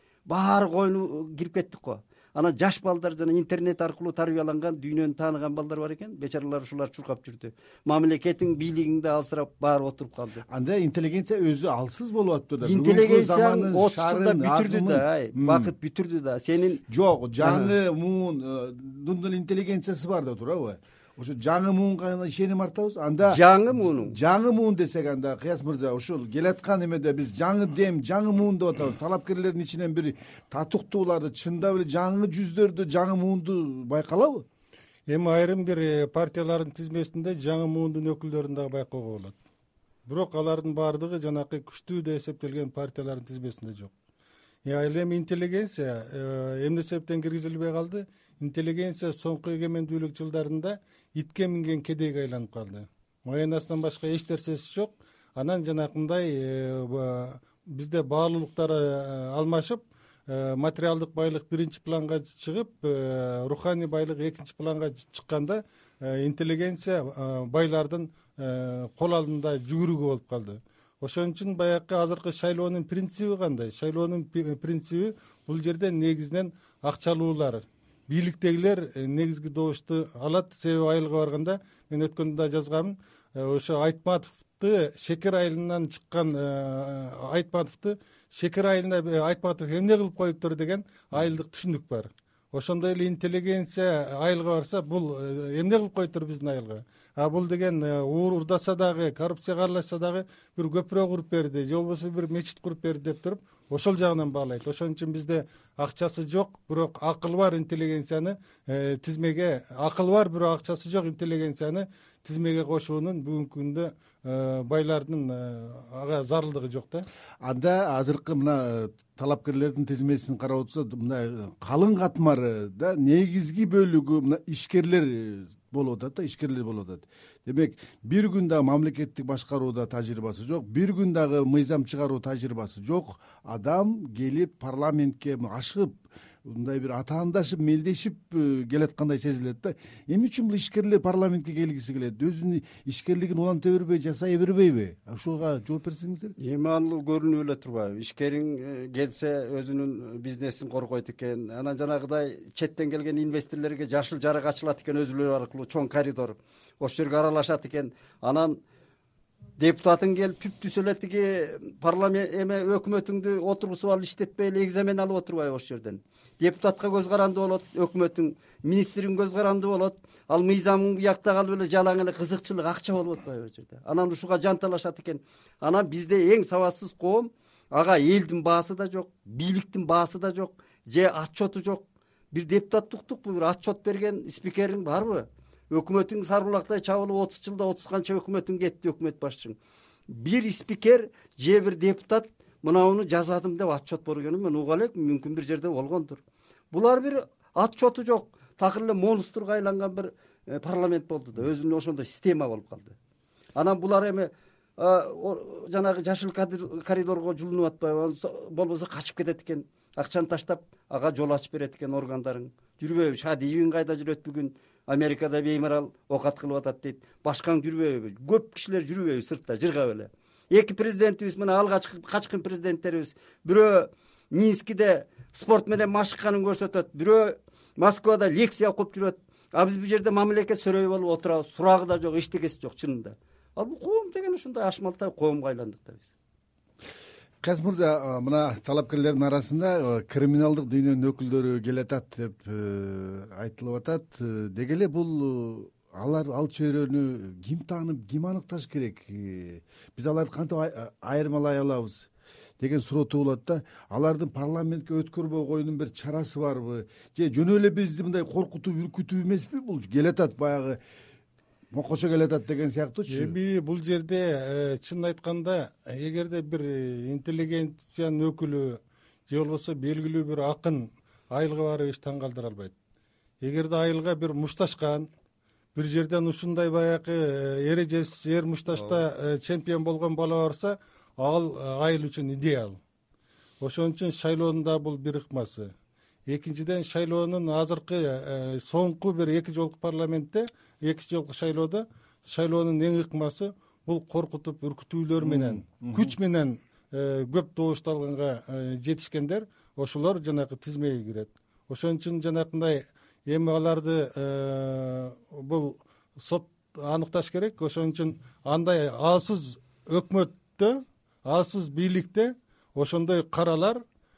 Баары койну кирип кеттик го анан жаш балдар жана интернет аркылуу тарбияланган дүйнөнү тааныган балдар бар экен. Бечаралар ушулар чуркап жүрдү. Мамлекетиң бийлигиң да алсырап баары отуруп калды. Анда интеллигенция өзү алсыз болуп атыптыр да. Интеллигенцияң отуз жылда бүтүрдү да бакыт бүтүрдү да. Сенин жок жаңы муун эле интеллигенциясы бар да туурабы ошо жаңы муунга ишеним артабыз анда жаңы муун жаңы муун десек анда кыяз мырза ушул келаткан эмеде биз жаңы дем жаңы муун деп атабыз. Талапкерлердин ичинен бир татыктууларды чындап эле жаңы жүздөрдү жаңы муунду байкалабы? Эми айрым бир э, партиялардын тизмесинде жаңы муундун өкүлдөрүн дагы байкоого болот. Бирок алардын баардыгы жанакы күчтүү деп эсептелген партиялардын тизмесинде жок ал эми интеллигенция э, эмне себептен киргизилбей калды. Интеллигенция соңку эгемендүүлүк жылдарында итке минген кедейге айланып калды. Маянасынан башка эч нерсеси жок. Анан жанакындай э, бизде баалуулуктар э, алмашып э, материалдык байлык биринчи планга чыгып руханий байлык экинчи планга чыкканда интеллигенция байлардын кол алдында жүгүрүгү болуп калды ошон үчүн баягы азыркы шайлоонун принциби кандай? Шайлоонун принциби бул жерде негизинен акчалуулар. Бийликтегилер э, негизги добушту алат. Себеби айылга барганда мен өткөндө да жазганмын э, ошо айтматовду шекер айылынан чыккан э, айтматовду шекер айылына айтматов эмне кылып коюптур деген айылдык түшүнүк бар ошондой эле интеллигенция айылга барса бул эмне кылып коюптур биздин айылга? А бул деген уурдаса дагы коррупцияга аралашса дагы бир көпүрө куруп берди же болбосо бир мечит куруп берди деп туруп ошол жагынан баалайт. Ошон үчүн бизде акчасы жок бирок акылы бар интеллигенцияны э, тизмеге акылы бар бирок акчасы жок интеллигенцияны тизмеге кошуунун бүгүнкү күндө э, байлардын э, ага зарылдыгы жок да? Анда азыркы мына талапкерлердин тизмесин карап отурсак мындай калың катмары да негизги бөлүгү мына ишкерлер болуп атат да ишкерлер болуп атат. Демек бир күн дагы мамлекеттик башкарууда тажрыйбасы жок бир күн дагы мыйзам чыгаруу тажрыйбасы жок. Адам келип парламентке ашыгып мындай бир атаандашып мелдешип э, келаткандай сезилет да. Эмне үчүн бул ишкерлер парламентке келгиси келет. Өзүнүн ишкерлигин уланта бербей жасай бербейби ушуга жооп берсеңиздер. Эми ал көрүнүп эле турбайбы. Ишкериң э, келсе өзүнүн бизнесин коргойт экен. Анан жанагыдай четтен келген инвесторлорго жашыл жарык ачылат экен өзүлөрү аркылуу чоң коридор. Ошол жерге аралашат экен. Анан депутатың келип түп түз эле тиги парламент эме өкмөтүңдү отургузуп алып иштетпей эле экзамен алып отурбайбы ошол жерден. Депутатка көз каранды болот өкмөтүң министриң көз каранды болот ал мыйзамың биякта калып эле жалаң эле кызыкчылык акча болуп атпайбы ал жерде. Анан ушуга жанталашат экен. Анан бизде эң сабатсыз коом ага элдин баасы да жок бийликтин баасы да жок же отчету жок. Бир депутатты уктукпу бир отчет берген спикериң барбы өкмөтүң сарбулактай чабылып отуз жылда отуз канча өкмөтүң кетти өкмөт башчың бир спикер же бир депутат мынауну жазадым деп отчет бергенин мен уга элекмин мүмкүн бир жерде болгондур. Булар бир отчету жок. Такыр эле монстрго айланган бир э, парламент болду да. Өзүнө ошондой система болуп калды. Анан булар эми жанагы жашыл коридорго жулунуп атпайбы болбосо качып кетет экен. Акчаны таштап ага жол ачып берет экен органдарың жүрбөйбү шадиевиң кайда жүрөт бүгүн америкада беймарал оокат кылып атат дейт. Башкаң жүрбөйбү? Көп кишилер жүрбөйбү сыртта жыргап эле эки президентибиз мына алгачкы качкын президенттерибиз. Бирөө минскиде спорт менен машыкканын көрсөтөт. Бирөө москвада лекция окуп жүрөт. А биз бул жерде мамлекет сөрөй болуп отурабыз. Сурагы да жок эчтекеси жок чынында. Ал бул коом деген ушундай ашмалтай коомго айландык да биз каз мырза мына талапкерлердин арасында криминалдык дүйнөнүн өкүлдөрү келатат деп э, айтылып атат. Э, деги эле бул э, алар ал чөйрөнү ким таанып ким аныкташ керек? Биз аларды кантип айырмалай алабыз деген суроо туулат да алардын парламентке өткөрбөй коюунун бир чарасы барбы? Же жөн эле бизди мындай коркутуп үркүтүү эмеспи бул? Келатат баягы моккочо келатат деген сыяктуучу эми бул жерде э, чынын айтканда эгерде бир интеллигенциянын өкүлү же болбосо белгилүү бир акын айылга барып эч таң калтыра албайт. Эгерде айылга бир мушташкан бир жерден ушундай баягы э, эрежесиз эр мушташта э, чемпион болгон бала барса ал айыл үчүн идеал. Ошон үчүн шайлоонун да бул бир ыкмасы экинчиден шайлоонун азыркы э, соңку бир эки жолку парламентте эки жолку шайлоодо шайлоонун эң ыкмасы бул коркутуп үркүтүүлөр менен күч менен э, көп добушту алганга э, жетишкендер ошолор жанагы тизмеге кирет. Ошон үчүн жанакындай эми аларды бул сот аныкташ керек. Ошон үчүн андай алсыз өкмөттө алсыз бийликте ошондой каралар